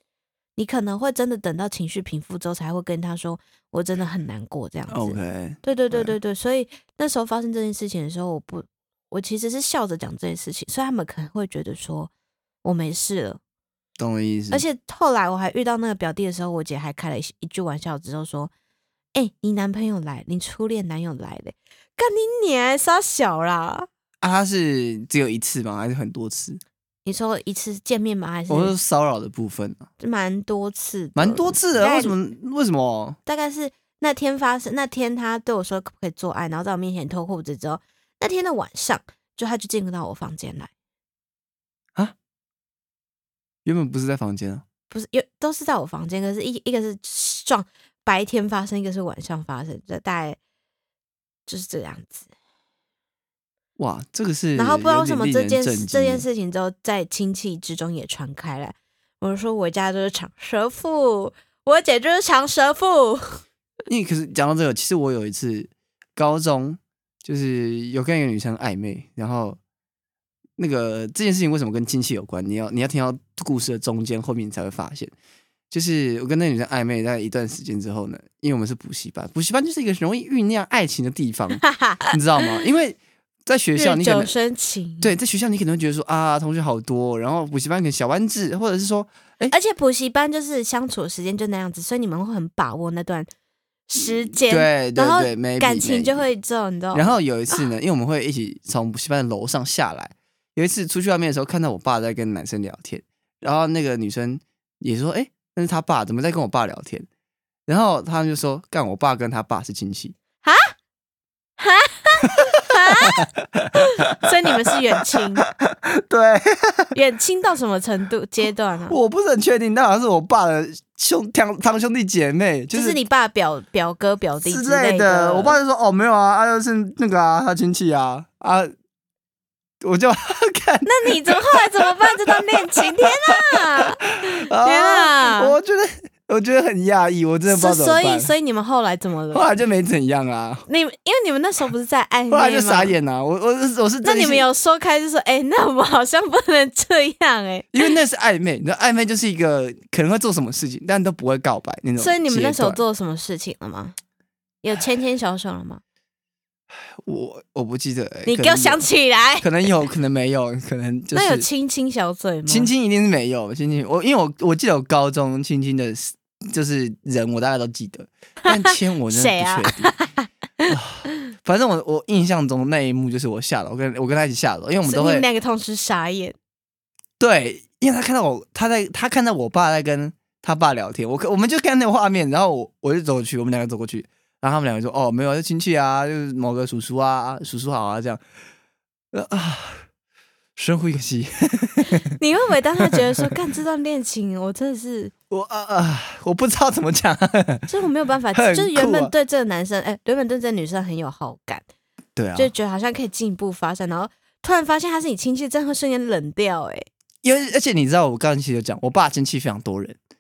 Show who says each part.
Speaker 1: 你可能会真的等到情绪平复之后，才会跟他说我真的很难过这样
Speaker 2: 哦
Speaker 1: 子。
Speaker 2: OK，
Speaker 1: 对对对
Speaker 2: 对
Speaker 1: 对对，所以那时候发生这件事情的时候，我不，我其实是笑着讲这件事情，所以他们可能会觉得说我没事了。
Speaker 2: 懂我意思。
Speaker 1: 而且后来我还遇到那个表弟的时候，我姐还开了一一句玩笑，之后说：“哎、你男朋友来，你初恋男友来了，干你娘，傻小啦！
Speaker 2: 啊，他是只有一次吗？还是很多次？
Speaker 1: 你说一次见面吗？还是
Speaker 2: 我说骚扰的部分啊，
Speaker 1: 蛮多次的，
Speaker 2: 蛮多次
Speaker 1: 大
Speaker 2: 的。啊
Speaker 1: 概
Speaker 2: 为什么？为什么？
Speaker 1: 大概是那天发生，那天他对我说可不可以做爱，然后在我面前脱裤子之后，那天的晚上就他就进到我房间来，
Speaker 2: 原本不是在房间啊？
Speaker 1: 不是有都是在我房间，可是一一个是撞白天发生，一个是晚上发生，就大概就是这样子。
Speaker 2: 哇，这个是
Speaker 1: 然后不知道为什么
Speaker 2: 有
Speaker 1: 这件
Speaker 2: 点令人震
Speaker 1: 事
Speaker 2: 惊
Speaker 1: 这件事情之后在亲戚之中也传开来，我说我家就是长舌妇，我姐就是长舌 妇，
Speaker 2: 因为可是讲到这个，其实我有一次高中就是有跟一个女生暧昧，然后那个这件事情为什么跟亲戚有关？你要你要听到故事的中间后面你才会发现，就是我跟那个女生暧昧在一段时间之后呢，因为我们是补习班，补习班就是一个容易酝酿爱情的 地方，
Speaker 1: 哈哈，
Speaker 2: 你知道吗？因为在学校
Speaker 1: 日
Speaker 2: 你可
Speaker 1: 久
Speaker 2: 能
Speaker 1: 生情。，
Speaker 2: 对在学校你可能会觉得说啊同学好多，然后补习班可能小班制，或者是说
Speaker 1: 而且补习班就是相处的时间就那样子，所以你们会很把握那段时间，
Speaker 2: 对对
Speaker 1: 然后
Speaker 2: 嗯对，maybe，
Speaker 1: 感情就
Speaker 2: maybe
Speaker 1: 会这种，你知道吗？
Speaker 2: 然后有一次呢，因为我们会一起从补习班的楼上下来，有一次出去外面的时候，看到我爸在跟男生聊天，然后那个女生也说：“哎，那是他爸，怎么在跟我爸聊天？”然后他们就说：“干，我爸跟他爸是亲戚。
Speaker 1: 所以你们是远亲，
Speaker 2: 对，
Speaker 1: 远亲到什么程度阶段啊？
Speaker 2: 我不是很确定，那好像是我爸的兄堂堂兄弟姐妹，、
Speaker 1: 就是是你爸表表哥表弟
Speaker 2: 之
Speaker 1: 类
Speaker 2: 类的。我爸就说：“哦，没有啊，他、就是那个啊，他亲戚啊啊。”我就看
Speaker 1: 那你怎么后来怎么办这段恋情？天哪！天啊
Speaker 2: 啊，我觉得我觉得很讶异，我 真的不知道怎么
Speaker 1: 所
Speaker 2: 办。
Speaker 1: 以所以你们后来怎么
Speaker 2: 后
Speaker 1: 了？
Speaker 2: 来就没怎样啊，
Speaker 1: 你们因为 你们那时候不是在暧昧
Speaker 2: 后
Speaker 1: 吗？
Speaker 2: 来就傻眼啊。我我是我是
Speaker 1: 那
Speaker 2: 真
Speaker 1: 你
Speaker 2: 心
Speaker 1: 们，有说开就说，哎、那我们好像不能这样哎、
Speaker 2: 因为那是暧昧，你知道暧昧就是一个可能会做什么事情，但都不会告白那种。
Speaker 1: 所以你们那时候，做什么事情了吗？有牵牵小手了吗？
Speaker 2: 我我不记得、欸，
Speaker 1: 你
Speaker 2: 可
Speaker 1: 给我
Speaker 2: 能有
Speaker 1: 想，起来。
Speaker 2: 可能有，可能没有，可能就
Speaker 1: 那有
Speaker 2: 是
Speaker 1: 亲亲小嘴吗？
Speaker 2: 亲亲一定是没有亲亲。我因为我我记得我高中亲亲的，就是人我大概都记 得，但亲我真
Speaker 1: 谁
Speaker 2: 的
Speaker 1: 啊
Speaker 2: 不确定。 啊反正我我印象中那一幕就是我下楼，我跟我跟他一起下楼，因为我们
Speaker 1: 是
Speaker 2: 都
Speaker 1: 你
Speaker 2: 会
Speaker 1: 们两个同时傻眼，
Speaker 2: 对，因为他看到我，他在他看到我爸在跟他爸聊天，我我们就看那个画面，然后我我就走过去，我们两个走过去，然后他们两个说：“哦，没有，就亲戚啊，就是某个叔叔啊，叔叔好啊，这样。”呃啊，深呼一口气，
Speaker 1: 你会不会当下觉得说，干这段恋情，我真的是，
Speaker 2: 我啊啊，我不知道怎么讲。
Speaker 1: 就是我没有办法，
Speaker 2: 很酷啊
Speaker 1: 就是原本对这个男生，哎、原本对这个女生很有好感，
Speaker 2: 对啊，
Speaker 1: 就觉得好像可以进一步发展，然后突然发现他是你亲戚，真的会瞬间冷掉、哎，
Speaker 2: 因为而且你知道，我刚才其实有讲，我爸亲戚非常多人，